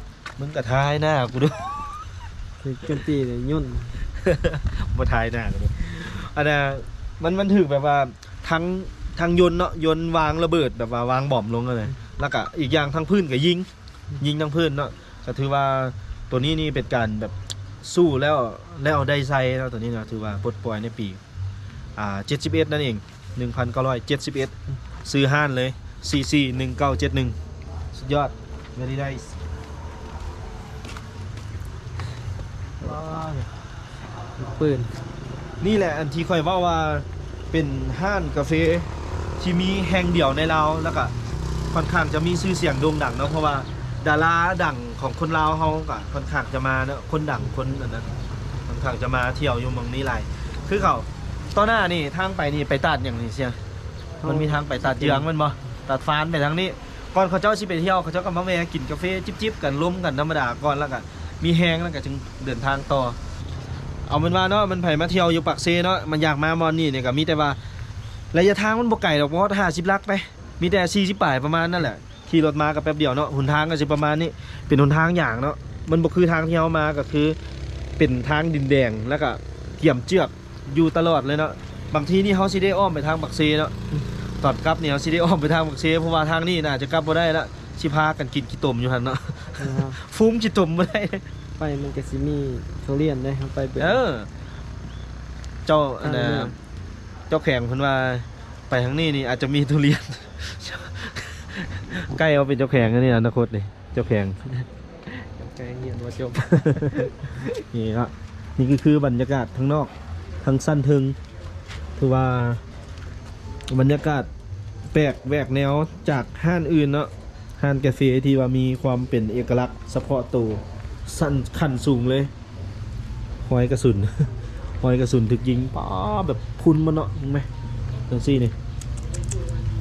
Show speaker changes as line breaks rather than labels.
มึงกระทายหน้ากูด้วย
คือจนตีเลยยุ่น
มาทายหน้ากูด้วยอันน่ะมันมันถึกแบบว่าทั้งทั้งยนต์เนาะยนต์วางระเบิดแบบว่าวางบอมลงเลยแล้วก็อีกอย่างทั้งพื้นก็ยิง ยิงทั้งพื้นเนาะก็ถือว่า ตัวนี้นี่เป็นการแบบสู้แล้วแล้วเอาได้ไซแล้วตัวนี้เนาะถือว่าปลดปล่อยในปีอ่า71นั่นเอง1971ซื้อห้านเลย CC 1971สุดยอด very nice ว้าว
ลูกปืน
นี่แหละอันที่ค่อยเว่าว่าเป็นห้านกาแฟที่มีแห่งเดียวในลาวแล้วก็ค่อนข้างจะมีชื่อเสียงโด่งดังเนาะเพราะว่า ดาราดังของคนลาวเขาก็ค่อนข้างจะมาเนาะคนดังคนอันนั้นค่อนข้างจะมาเที่ยวอยู่เมืองนี้หลายคือเขาตอนหน้านี่ทางไปนี่ไปตัดอย่างนี้เชียมันมีทางไปตัดเยืองมันบ่ตัดฟานไปทางนี้ก่อนเขาเจ้าสิไปเที่ยวเขาเจ้าก็มาแวะกินกาแฟจิบๆกันร่วมกันธรรมดาก่อนแล้วก็มีแฮงแล้วก็จึงเดินทางต่อ เอาเป็นว่าเนาะมันไผมาเที่ยวอยู่ปากเซเนาะมันอยากมามอนนี่เนี่ยก็มีแต่ว่าระยะทางมันบ่ไกลหรอกเพราะว่า50ลักไปมีแต่40ป่ายประมาณนั่นแหละ ขี่รถมาก็แป๊บเดียวเนาะหนทางก็สิประมาณนี้เป็นหนทางอย่างเนาะมันบ่คือทางที่เฮามาก็คือ เป็นทางดินแดงแล้วก็เกี่ยมเจือกอยู่ตลอดเลยเนาะบางทีนี่เฮาสิได้อ้อมไปทางปักเซเนาะตอนกลับเนี่ยเฮาสิได้อ้อมไปทางปักเซเพราะว่าทางนี้น่าจะกลับบ่ได้ละสิพากันกินขี้ตมอยู่หั่นเนาะ
นะครับ
ฟุ้งขี้ตมบ่ได้
ไปมันก็สิมีทุเรียนได้ครับไปเบิ่ง
เออ เจ้าอันน่ะ
ทางเมือง
เจ้าแข่งเพิ่นว่าไปทางนี้นี่อาจจะมีทุเรียน ใกล้เอาเป็นเจ้าแข่งแล้วนี่อนาคตนี่เจ้าแข่ง
แกเรียนบ่จบ
นี่ครับนี่ก็คือบรรยากาศข้างนอกทางสั้นถึงถือว่า บรรยากาศแปลกแหวกแนวจากห้านอื่นเนาะห้านกาแฟที่ว่ามีความเป็นเอกลักษณ์เฉพาะตัวสั้นขั้นสูงเลยหอยกระสุนหอยกระสุนถึกยิงป้าแบบพุนมันเนาะเห็นไหมจังซี่นี่